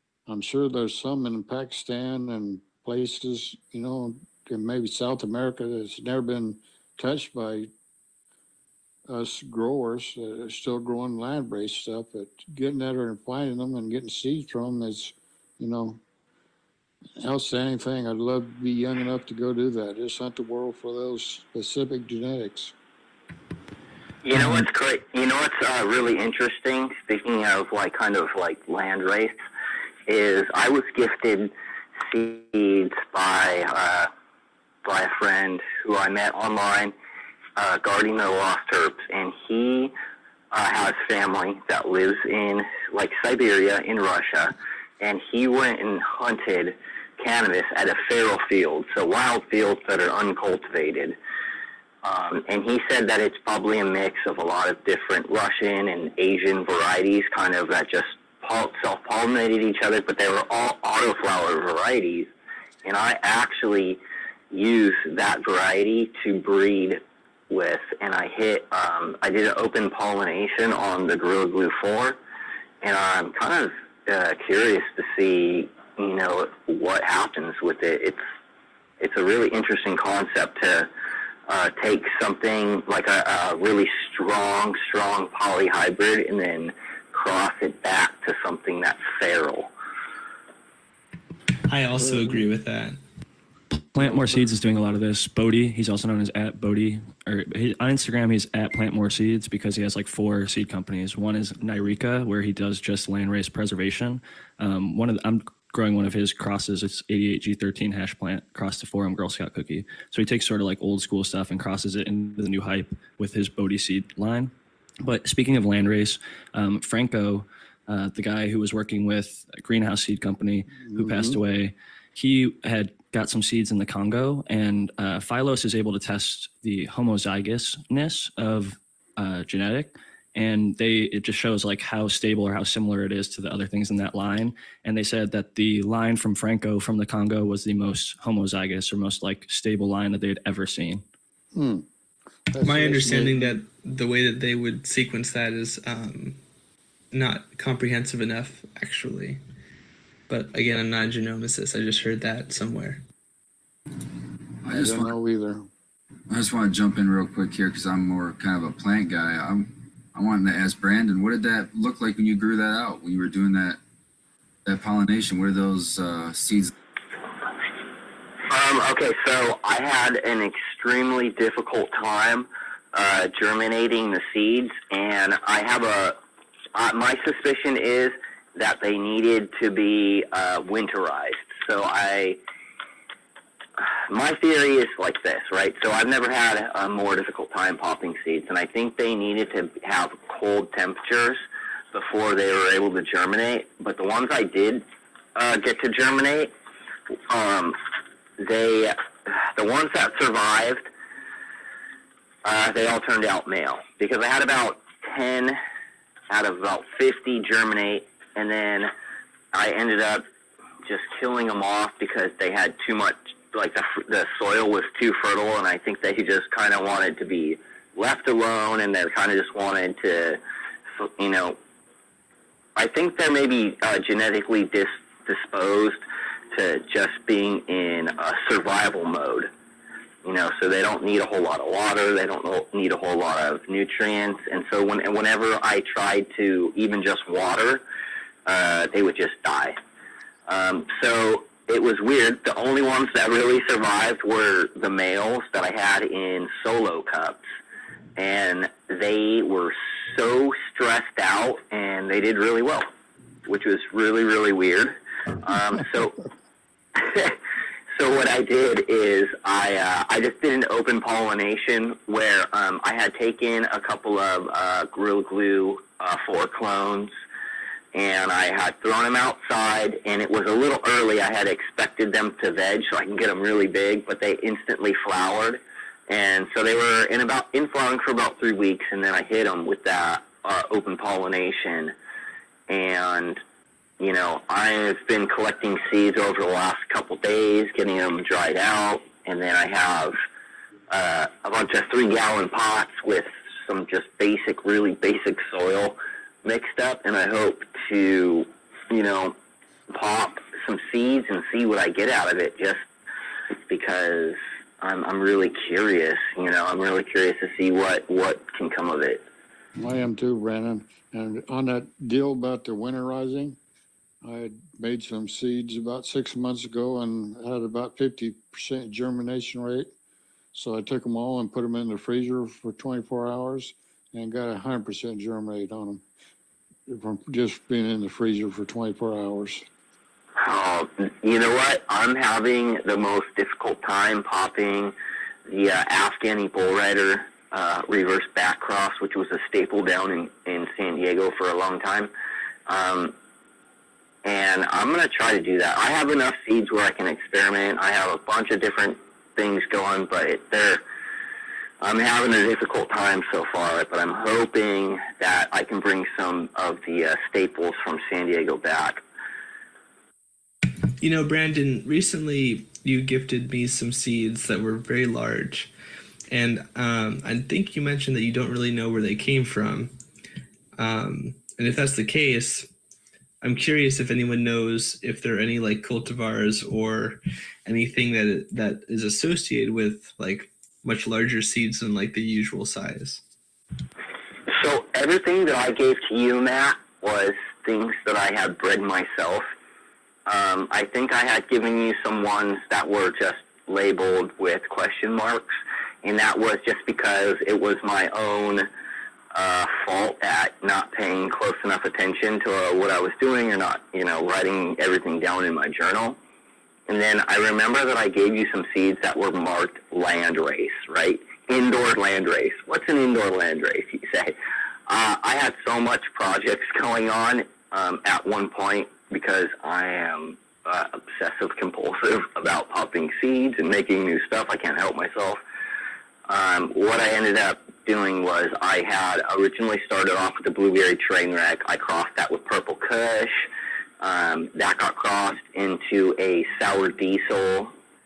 I'm sure there's some in Pakistan and places, you know, maybe South America that's never been touched by us growers that are still growing land based stuff, but getting at her and finding them and getting seeds from them is, you know, outstanding thing. I'd love to be young enough to go do that. Just hunt the world for those specific genetics. You know what's great? You know what's uh, really interesting? Speaking of like kind of like land race, is I was gifted seeds by uh, by a friend who I met online, uh, guarding the lost herbs, and he uh, has family that lives in like Siberia in Russia, and he went and hunted cannabis at a feral field, so wild fields that are uncultivated. Um, and he said that it's probably a mix of a lot of different Russian and Asian varieties, kind of that just self-pollinated each other, but they were all autoflower varieties. And I actually use that variety to breed with, and I hit, um, I did an open pollination on the Gorilla Glue 4, and I'm kind of uh, curious to see, you know, what happens with it. It's it's a really interesting concept to uh, take something like a, a really strong, strong polyhybrid and then cross it back to something that's feral. I also agree with that. Plant More Seeds is doing a lot of this. Bodhi, he's also known as at Bodhi, or he, on Instagram he's at Plant More Seeds because he has like four seed companies. One is Nyrika, where he does just landrace preservation. Um, one of the, I'm growing one of his crosses. It's 88G13 hash plant crossed to Forum Girl Scout cookie. So he takes sort of like old school stuff and crosses it into the new hype with his Bodhi seed line. But speaking of landrace, um, Franco, uh, the guy who was working with a greenhouse seed company who passed away, he had got some seeds in the Congo, and uh, Phylos is able to test the homozygousness of uh, genetic, and they it just shows like how stable or how similar it is to the other things in that line. And they said that the line from Franco from the Congo was the most homozygous or most like stable line that they had ever seen. Hmm. My understanding that the way that they would sequence that is um, not comprehensive enough, actually. But again, I'm not a genomicist. I just heard that somewhere. I I don't want know either. I just want to jump in real quick here because I'm more kind of a plant guy. I'm I wanted to ask Brandon, what did that look like when you grew that out? When you were doing that that pollination, what are those uh, seeds? Um, okay, so I had an extremely difficult time uh, germinating the seeds, and I have a. Uh, my suspicion is that they needed to be uh, winterized. So I. My theory is like this, right? So I've never had a more difficult time popping seeds, and I think they needed to have cold temperatures before they were able to germinate. But the ones I did uh, get to germinate, um, they the ones that survived uh, they all turned out male because I had about 10 out of about 50 germinate and then I ended up just killing them off because they had too much like the, the soil was too fertile and I think they just kind of wanted to be left alone and they kind of just wanted to you know I think they're maybe uh, genetically dis- disposed to just being in a survival mode. You know, so they don't need a whole lot of water. They don't need a whole lot of nutrients. And so when, whenever I tried to even just water, uh, they would just die. Um, so it was weird. The only ones that really survived were the males that I had in solo cups. And they were so stressed out and they did really well, which was really, really weird. Um, so, so what I did is I uh, I just did an open pollination where um, I had taken a couple of uh, Gorilla Glue uh, four clones and I had thrown them outside, and it was a little early. I had expected them to veg so I can get them really big, but they instantly flowered, and so they were in about in flowering for about three weeks, and then I hit them with that uh, open pollination, and you know I've been collecting seeds over the last couple days, getting them dried out, and then I have uh, a bunch of three gallon pots with some just basic, really basic soil mixed up, and I hope to, you know, pop some seeds and see what I get out of it. Just because I'm I'm really curious. You know, I'm really curious to see what what can come of it. I am too, Brandon. And on that deal about the winterizing, I had made some seeds about six months ago and had about fifty percent germination rate. So I took them all and put them in the freezer for twenty-four hours and got hundred percent germ rate on them from just being in the freezer for twenty-four hours. Oh, you know what? I'm having the most difficult time popping the uh, Afghani bull rider uh, reverse back cross, which was a staple down in, in San Diego for a long time. Um, and I'm going to try to do that. I have enough seeds where I can experiment. I have a bunch of different things going, but they're I'm having a difficult time so far, but I'm hoping that I can bring some of the uh, staples from San Diego back. You know, Brandon, recently you gifted me some seeds that were very large. And um, I think you mentioned that you don't really know where they came from. Um, and if that's the case, I'm curious if anyone knows if there are any like cultivars or anything that that is associated with like much larger seeds than like the usual size. So everything that I gave to you, Matt, was things that I had bred myself. Um, I think I had given you some ones that were just labeled with question marks, and that was just because it was my own uh, fault at not paying close enough attention to uh, what I was doing or not, you know, writing everything down in my journal. And then I remember that I gave you some seeds that were marked land race, right? Indoor land race. What's an indoor land race, you say? Uh, I had so much projects going on um, at one point because I am uh, obsessive compulsive about popping seeds and making new stuff. I can't help myself. Um, what I ended up doing was I had originally started off with the blueberry train wreck. I crossed that with purple kush. Um, that got crossed into a sour diesel.